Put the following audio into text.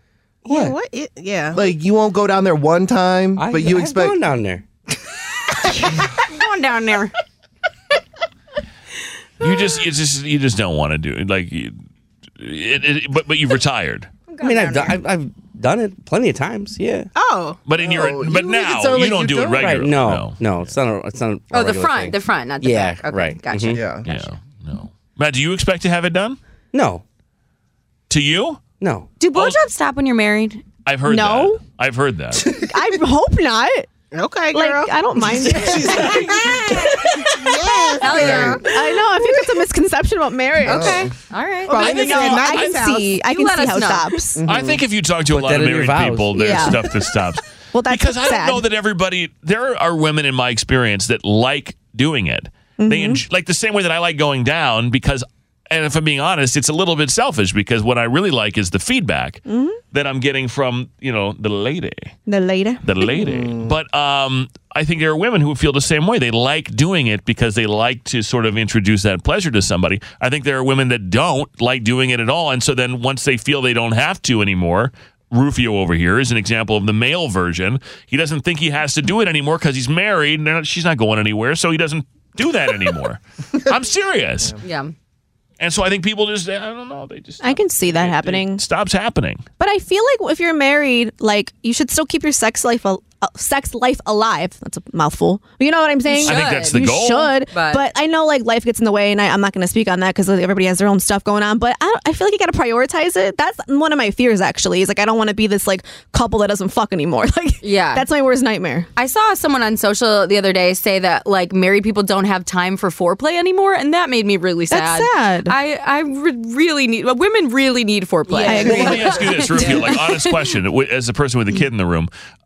Yeah, what? It, yeah. Like you won't go down there one time, but you I've expect gone down there. going down there. Oh, You just you just you just don't want to do it. Like, you, it, it, but but you've retired. I mean, I've, done, I've I've done it plenty of times. Yeah. Oh. But in your but make it now sound you like don't you do don't. it regularly. Right, no, no, it's not. A, it's not. A Oh, the regular front, thing. the front, not the yeah, back. Okay, right. Gotcha. Mhm. Yeah. Yeah. No. Matt, do you expect to have it done? No. To you? No. Do blowjobs stop when you're married? I've heard No. that. I've heard that. I hope not. Okay, Like, girl. I don't mind it. Hell yeah. I know. I think it's a misconception about marriage. Okay. All right. Well, I, think can I'll- I I- can see. I You can let see us how it know. stops. I think if you talk to a lot of that in your married vows. people, there's Yeah. stuff that stops. Well, that's because I sad. don't know that everybody. There are women in my experience that like doing it. They enj- like the same way that I like going down because, and if I'm being honest, it's a little bit selfish because what I really like is the feedback that I'm getting from you know the lady, The later. the lady. But um, I think there are women who feel the same way. They like doing it because they like to sort of introduce that pleasure to somebody. I think there are women that don't like doing it at all, and so then once they feel they don't have to anymore. Rufio over here is an example of the male version. He doesn't think he has to do it anymore because he's married. and they're not- She's not going anywhere, so he doesn't do that anymore. I'm serious. Yeah. And so I think people just, I don't know, they just I can see that happening. stops happening. But I feel like if you're married, like you should still keep your sex life al- uh, sex life alive. That's a mouthful. But you know what I'm saying? I think that's the you goal. should, But- but, I know like life gets in the way, and I, I'm not going to speak on that because like, everybody has their own stuff going on. But I, don't- I feel like you got to prioritize it. That's one of my fears actually. Is like I don't want to be this like couple that doesn't fuck anymore. Like Yeah. that's my worst nightmare. I saw someone on social the other day say that like married people don't have time for foreplay anymore, and that made me really sad. That's sad. I I re- really need well, women really need foreplay. Yeah. I agree. Well, let me ask you this, Rufio, like honest question, w- as a person with a kid in the room,